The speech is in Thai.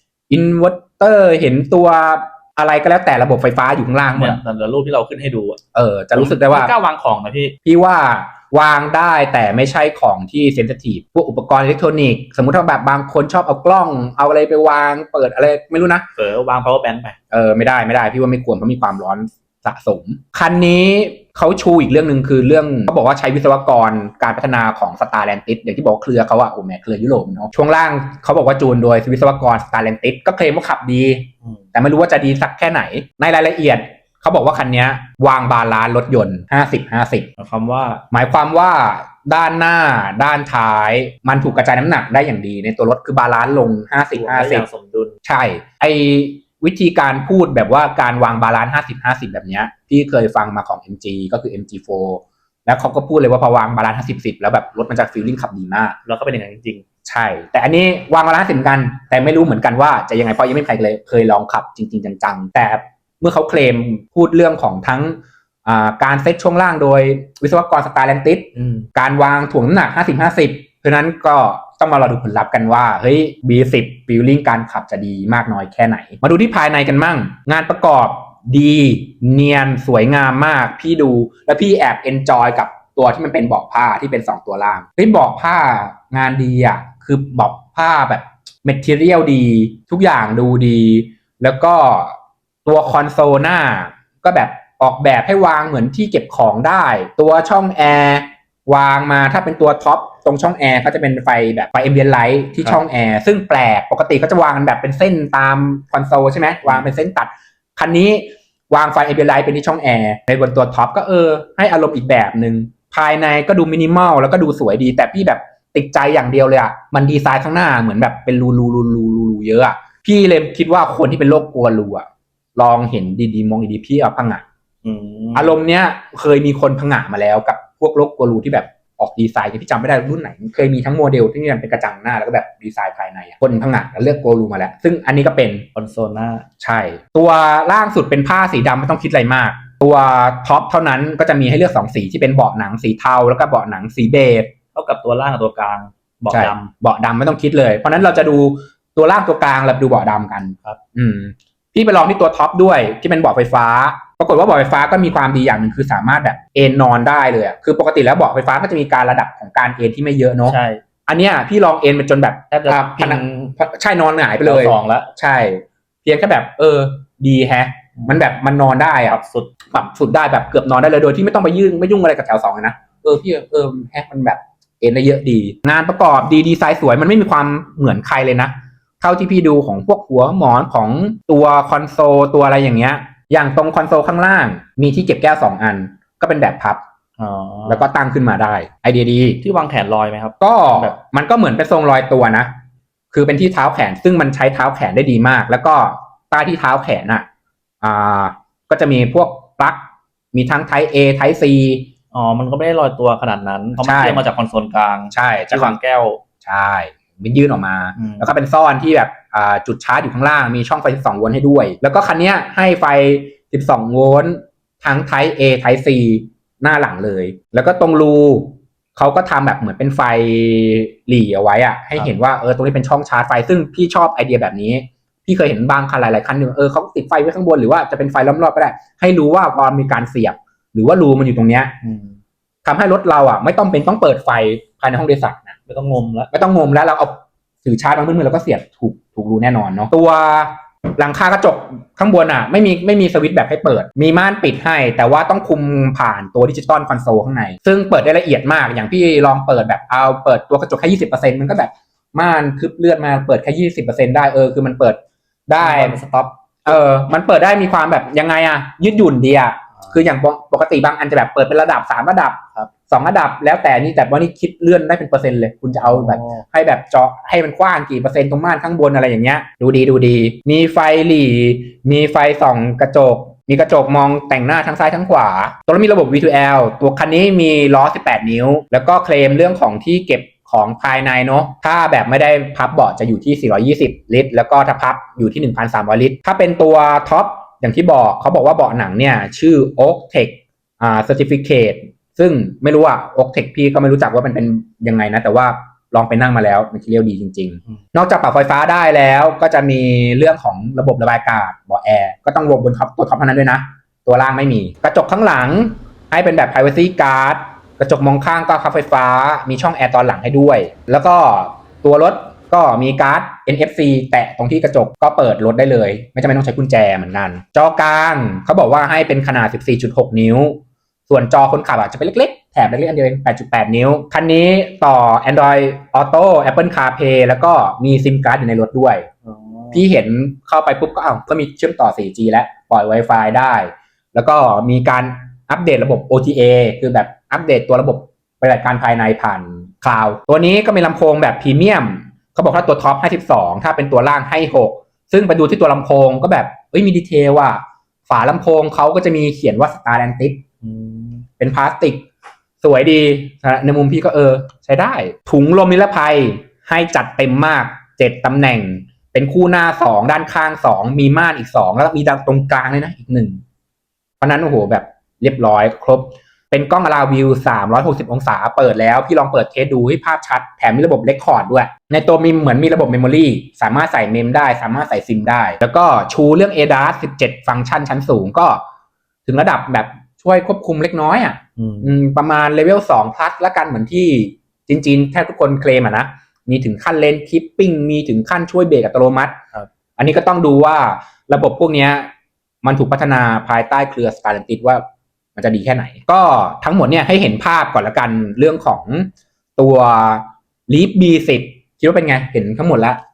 อินเวอร์เตอร์เห็นตัวอะไรก็แล้วแต่ระบบไฟฟ้าอยู่ข้างล่างหมเนี่ดยแต่ละรูปที่เราขึ้นให้ดูอะเออจะรู้สึกได้ว่าม่กล้าวางของนะพี่ พี่ว่าวางได้แต่ไม่ใช่ของที่เซนซิทีฟพวกอุปกรณ์อิเล็กทรอนิกส์สมมติถ้าแบบบางคนชอบเอากล้อง เอาอะไรไปวางเปิดอะไรไม่รู้นะ เผลอวาง power bank ไป เออไม่ได้ไม่ได้พี่ว่าไม่ควรเพราะมีความร้อน สะสม คันนี้เขาชูอีกเรื่องหนึ่งคือเรื่องเขาบอกว่าใช้วิศวกรการพัฒนาของ s t a r l a n t i s อย่างที่บอกว่าเครือเขาอะโอ้แม่เครือยุโรปเนาะช่วงล่างเขาบอกว่าจูนโดยวิศวกร s t a r l a n t i s ก็เคลมว่าขับดีอืมแต่ไม่รู้ว่าจะดีสักแค่ไหน ในรายละเอียดเขาบอกว่าคันเนี้ยวางบาลานซ์รถยนต์ 50 50หมายความว่า หมายความว่าด้านหน้าด้านท้าย มันถูกกระจายน้ำหนักได้อย่างดีในตัวรถคือบาลานซ์ลง 50อย่าง50สมดุลใช่ ไอ วิธีการพูดแบบว่าการวางบาลานซ์50 50แบบเนี้ยพี่เคยฟังมาของ MG ก็คือ MG4 แล้วเขาก็พูดเลยว่าพอวางบาลานซ์50 10แล้วแบบรถมันจะฟีลลิ่งขับดีมาก แล้วก็เป็นอย่างนั้นจริงใช่ แต่อันนี้วางบาลานซ์50เหมือนกัน แต่ไม่รู้เหมือนกันว่าจะยังไงเพราะยังไม่มีใครเลยเคยลองขับจริง ๆ จังๆ แต่เมื่อเขาเคลมพูดเรื่องของทั้งอ่าการเซตช่วงล่างโดยวิศวกรสตาร์แลนติสๆอืมการวางถ่วงน้ำหนัก 50 50 เพราะฉะนั้นก็ ต้องมารอดูผลลัพธ์กันว่า เฮ้ย B10 ฟีลลิ่งการขับจะดีมากน้อยแค่ไหน มาดูที่ภายในกันมั่ง งานประกอบดีเนียนสวยงามมาก พี่ดูแล้วพี่แอบเอนจอยกับตัวที่มันเป็นเบาะผ้าที่เป็น 2 ตัวล่างเฮ้ยเบาะผ้างานดีอะคือเบาะผ้าแบบเมทเทียลดี ทุกอย่างดูดี แล้วก็ตัวคอนโซลหน้าก็แบบออกแบบให้วางเหมือนที่เก็บของได้ ตัวช่องแอร์ วางมาถ้าเป็นตัวท็อปตรงช่องแอร์ก็จะเป็นไฟแบบไฟเอมเบียนไลท์ที่ช่องแอร์ซึ่งแปลกปกติก็จะวางกันแบบเป็นเส้นตามคอนโซลใช่ไหมวางเป็นเส้นตัด คันนี้วางไฟเอเบลไลท์เป็นที่ช่องแอร์ในบนตัวท็อปก็เออให้อารมณ์อีกแบบหนึ่งภายในก็ดูมินิมอลแล้วก็ดูสวยดี แต่พี่แบบติดใจอย่างเดียวเลยอะมันดีไซน์ข้างหน้าเหมือนแบบเป็นรูรูรูรูรูรูเยอะอะพี่เลยคิดว่าคนที่เป็นโรคกลัวรูอะลองเห็นดีๆมองดีๆพี่เอาพังงะอืมอารมณ์เนี้ยเคยมีคนพังงะมาแล้วกับ พวกโลกกลัวรูที่แบบออกดีไซน์ที่พี่จำไม่ได้รุ่นไหน เคยมีทั้งโมเดลที่มันเป็นกระจังหน้าแล้วก็แบบดีไซน์ภายในอะคนพังงะแล้วเลือกกลัวรูมาแล้ว ซึ่งอันนี้ก็เป็นคอนโซลหน้าใช่ ตัวล่างสุดเป็นผ้าสีดำไม่ต้องคิดอะไรมาก ตัวท็อปเท่านั้นก็จะมีให้เลือกสองสีที่เป็นเบาะหนังสีเทาแล้วก็เบาะหนังสีเบจเท่ากับตัวล่างกับตัวกลางเบาะใช่ดเบาะดำไม่ต้องคิดเลย เพราะฉะนั้นเราจะดูตัวล่างตัวกลางแล้วดูเบาะดำกันครับ อืมพี่ไปลองที่ตัวท็อปด้วยที่เป็นเบาะไฟฟ้า ปรากฏว่าเบาะไฟฟ้าก็มีความดีอย่างหนึ่งคือสามารถแบบเอนนอนได้เลยอะคือปกติแล้วเบาะไฟฟ้าก็จะมีการระดับของการเอนที่ไม่เยอะเนาะำใช่ อันเนี้ยพี่ลองเอนไปจนแบบแทบจะอ่าพิพนังกใช่นอนหงายไปเลยสองแล้วใช่ เพียงแค่แบบ เออ ดีแฮะ มันแบบมันนอนได้ปอะรับสุดปรับสุดได้แบบเกือบนอนได้เลยโดยที่ไม่ต้องไปยื่นไม่ยุ่งอะไรกับแถวสองเลยนะเออพี่เออแฮะมันแบบเอ็นได้เยอะดี งานประกอบดีดีไซน์สวยมันไม่มีความเหมือนใครเลยนะเท่าที่พี่ดูของพวกหัวหมอนของตัวคอนโซลตัวอะไรอย่างเงี้ย อย่างตรงคอนโซลข้างล่างมีที่เก็บแก้วสองอัน ก็เป็นแบบพับอ๋อแล้วก็ตั้งขึ้นมาได้ ไอเดียดี ที่วางแขนลอยไหมครับ ก็แบบมันก็เหมือนเป็นทรงลอยตัวนะ คือเป็นที่เท้าแขนซึ่งมันใช้เท้าแขนได้ดีมาก แล้วก็ใต้ที่เท้าแขนอะ อ่า ก็จะมีพวกปลั๊กมีทั้ง Type A Type C อ๋อ มันก็ไม่ได้ลอยตัวขนาดนั้น เพราะมันใช่เชื่อมมาจากคอนโซลกลาง ใช่ที่วางแก้ว ใช่ มันยื่นออกมาอืมแล้วก็เป็นซ่อนที่แบบอ่าจุดชาร์จอยู่ข้างล่างมีช่องไฟ 12 โวลต์ให้ด้วย แล้วก็คันเนี้ยให้ไฟ 12 โวลต์ทั้ง Type A Type C หน้าหลังเลย แล้วก็ตรงรูเขาก็ทำแบบเหมือนเป็นไฟหลีเอาไว้อะให้เห็นว่าเออตรงนี้เป็นช่องชาร์จไฟ ซึ่งพี่ชอบไอเดียแบบนี้พี่เคยเห็นบางคันหลายๆคันหนึ่งเออเขาติดไฟไว้ข้างบนหรือว่าจะเป็นไฟล้อมรอบก็ได้ ให้รู้ว่าพอมีการเสียบ หรือว่ารูมันอยู่ตรงเนี้ยอืม ทำให้รถเราอะไม่ต้องเป็นต้องเปิดไฟภายในห้องโดยสารนะไม่ต้องงมแล้วไม่ต้องงมแล้วเราเอาถือชาร์จมามือๆแล้วก็เสียบถูกถูกรูแน่นอนเนาะตัวหลังคากระจกข้างบนอะ ไม่มีไม่มีสวิตช์แบบให้เปิด มีม่านปิดให้ แต่ว่าต้องคุมผ่านตัวดิจิตอลคอนโซลข้างใน ซึ่งเปิดได้ละเอียดมากอย่างพี่ลองเปิดแบบเอาเปิดตัวกระจกแค่ยี่สิบเปอร์เซ็นมันก็แบบม่านคึบเลือดมาเปิดแค่ยี่สิบเปอร์เซ็นได้เออคือมันเปิดได้สต็อปเออ มันเปิดได้มีความแบบยังไงอะยืดหยุ่นดีอะ คืออย่างปกติบางอันจะแบบเปิดเป็นระดับสามระดับครับสองระดับแล้วแต่นี่แต่ว่านี่คิดเลื่อนได้เป็นเปอร์เซ็นต์เลย คุณจะเอาแบบอ๋อให้แบบเจาะให้มันกว้างกี่เปอร์เซ็นต์ตรงม่านข้างบนอะไรอย่างเงี้ยดูดีดูดี มีไฟหลีมีไฟส่องกระจก มีกระจกมองแต่งหน้าทั้งซ้ายทั้งขวา ตัวนี้มีระบบ V2L ตัวคันนี้มีล้อ 18 นิ้ว แล้วก็เคลมเรื่องของที่เก็บของภายในเนาะ ถ้าแบบไม่ได้พับเบาะจะอยู่ที่ 420 ลิตร แล้วก็ถ้าพับอยู่ที่ 1,300 ลิตร ถ้าเป็นตัวท็อป อย่างที่บอกเขาบอกว่าเบาะหนังเนี่ย ชื่อ Oak Tech อ่า Certificate ซึ่งไม่รู้อะ Oak Tech พี่ก็ไม่รู้จักว่ามันเป็นยังไงนะ แต่ว่าลองไปนั่งมาแล้วมันเรียวดีจริงอืมๆนอกจากปรับไฟฟ้าได้แล้วก็จะมีเรื่องของระบบระบายอากาศเบาะแอร์ก็ต้องรวมบนท็อปตัวท็อปเท่านั้นด้วยนะ ตัวล่างไม่มี กระจกข้างหลังให้เป็นแบบ privacy guard กระจกมองข้างก็คับไฟฟ้า มีช่องแอร์ตอนหลังให้ด้วย แล้วก็ตัวรถ ก็มีการ์ด NFC แตะตรงที่กระจกก็เปิดรถได้เลย ไม่จำเป็นต้องใช้กุญแจเหมือนกัน จอกลางเขาบอกว่าให้เป็นขนาด 14.6 นิ้ว ส่วนจอคนขับอะจะเป็นเล็กๆ แถบเล็กๆอันเดียวเอง8.8 นิ้ว คันนี้ต่อ Android Auto Apple CarPlay แล้วก็มีซิมการ์ดอยู่ในรถด้วย พี่เห็นเข้าไปปุ๊บก็อ้าวก็มีเชื่อมต่อ 4G แล้วปล่อย Wi-Fi ได้ แล้วก็มีการอัปเดตระบบ OTA คือแบบอัปเดตตัวระบบปฏิบัติการภายในผ่านคลาวตัวนี้ก็มีลำโพงแบบพรีเมียม เขาบอกว่าตัวท็อปให้12ถ้าเป็นตัวล่างให้6ซึ่งไปดูที่ตัวลำโพงก็แบบเอ้ยมีดีเทลว่าฝาลำโพงเขาก็จะมีเขียนว่า Star a n t i c อืมเป็นพลาสติก สวยดี ในมุมพี่ก็เออ ใช้ได้ ถุงลมนิรภัยให้จัดเต็มมากเจ็ดตำแหน่ง เป็นคู่หน้าสองด้านข้างสองมีม่านอีกสองแล้วก็มีตรงกลางเลยนะอีกหนึ่งเพราะนั้นโอ้โหแบบเรียบร้อยครบ เป็นกล้องอลาวิว 360 องศาเปิดแล้ว พี่ลองเปิดเทสดูให้ภาพชัด แถมมีระบบเลคคอร์ดด้วย ในตัวมิมเหมือนมีระบบเมมโมรีสามารถใส่เมมได้ สามารถใส่ซิมได้ แล้วก็ชูเรื่อง ADAS 17 ฟังก์ชันชั้นสูงก็ ถึงระดับแบบช่วยควบคุมเล็กน้อยอะอืมอืมประมาณเลเวลสองพลัสละกันเหมือนที่จีนๆแทบทุกคนเคลมอะนะ มีถึงขั้นเลนคิปปิ้ง มีถึงขั้นช่วยเบรกอัตโนมัติครับอันนี้ก็ต้องดูว่าระบบพวกเนี้ยมันถูกพัฒนาภายใต้เครือ s t a r l a n t i s ว่า มันจะดีแค่ไหน ก็ทั้งหมดเนี่ยให้เห็นภาพก่อนละกันเรื่องของตัว Leap B10 คิดว่าเป็นไง เห็นทั้งหมดแล้ว